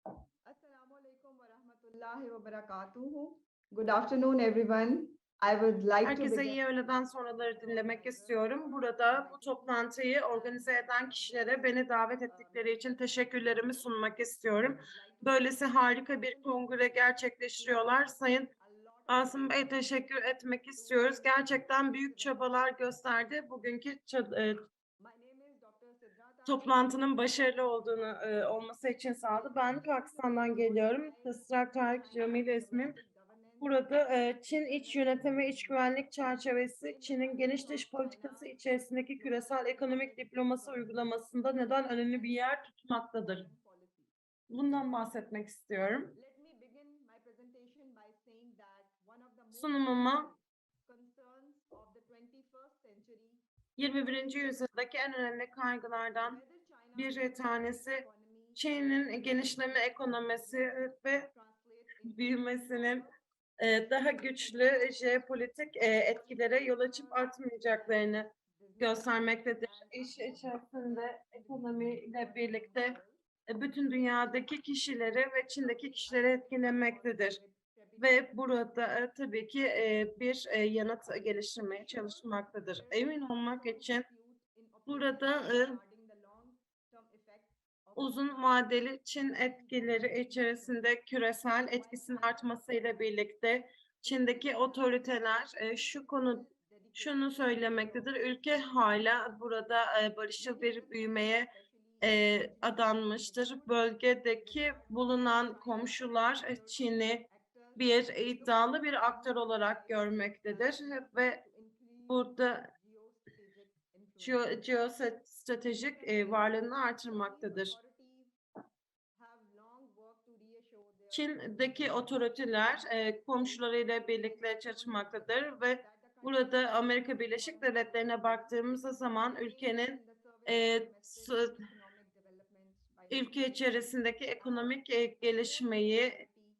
Assalamu alaikum wa rahmatullahi wa barakatuhu. Good afternoon, everyone. I would like to Herkese begin. iyi öğleden sonraları dinlemek istiyorum. Burada bu toplantıyı organize eden kişilere beni davet ettikleri için teşekkürlerimi sunmak istiyorum. Böylesi harika bir kongre gerçekleştiriyorlar. Sayın Asım Bey teşekkür etmek istiyoruz. Gerçekten büyük çabalar gösterdi. Bugünkü toplantının başarılı olduğunu e, olması için sağladı. Ben Pakistan'dan geliyorum. Tısrak Tarık Camil ismim. Burada e, Çin iç yönetim ve iç güvenlik çerçevesi, Çin'in geniş dış politikası içerisindeki küresel ekonomik diplomasi uygulamasında neden önemli bir yer tutmaktadır? Bundan bahsetmek istiyorum. Let me begin my presentation by saying that one of the most Sunumuma concerns of the 21st century 21. yüzyıldaki en önemli kaygılardan bir tanesi Çin'in genişleme ekonomisi ve büyümesinin e, daha güçlü jeopolitik e, etkilere yol açıp artmayacaklarını göstermektedir. İş içerisinde ekonomiyle birlikte e, bütün dünyadaki kişileri ve Çin'deki kişileri etkilemektedir. Ve burada e, tabii ki e, bir e, yanıt geliştirmeye çalışmaktadır. Emin olmak için burada uzun vadeli Çin etkileri içerisinde küresel etkisinin artmasıyla birlikte Çin'deki otoriteler şu konu şunu söylemektedir. Ülke hala burada barışçıl bir büyümeye adanmıştır. Bölgedeki bulunan komşular Çin'i bir iddialı bir aktör olarak görmektedir ve burada geostratejik e, varlığını artırmaktadır. Çin'deki otoriteler e, komşularıyla birlikte çalışmaktadır ve burada Amerika Birleşik Devletleri'ne baktığımız zaman ülkenin e, ülke içerisindeki ekonomik e, gelişmeyi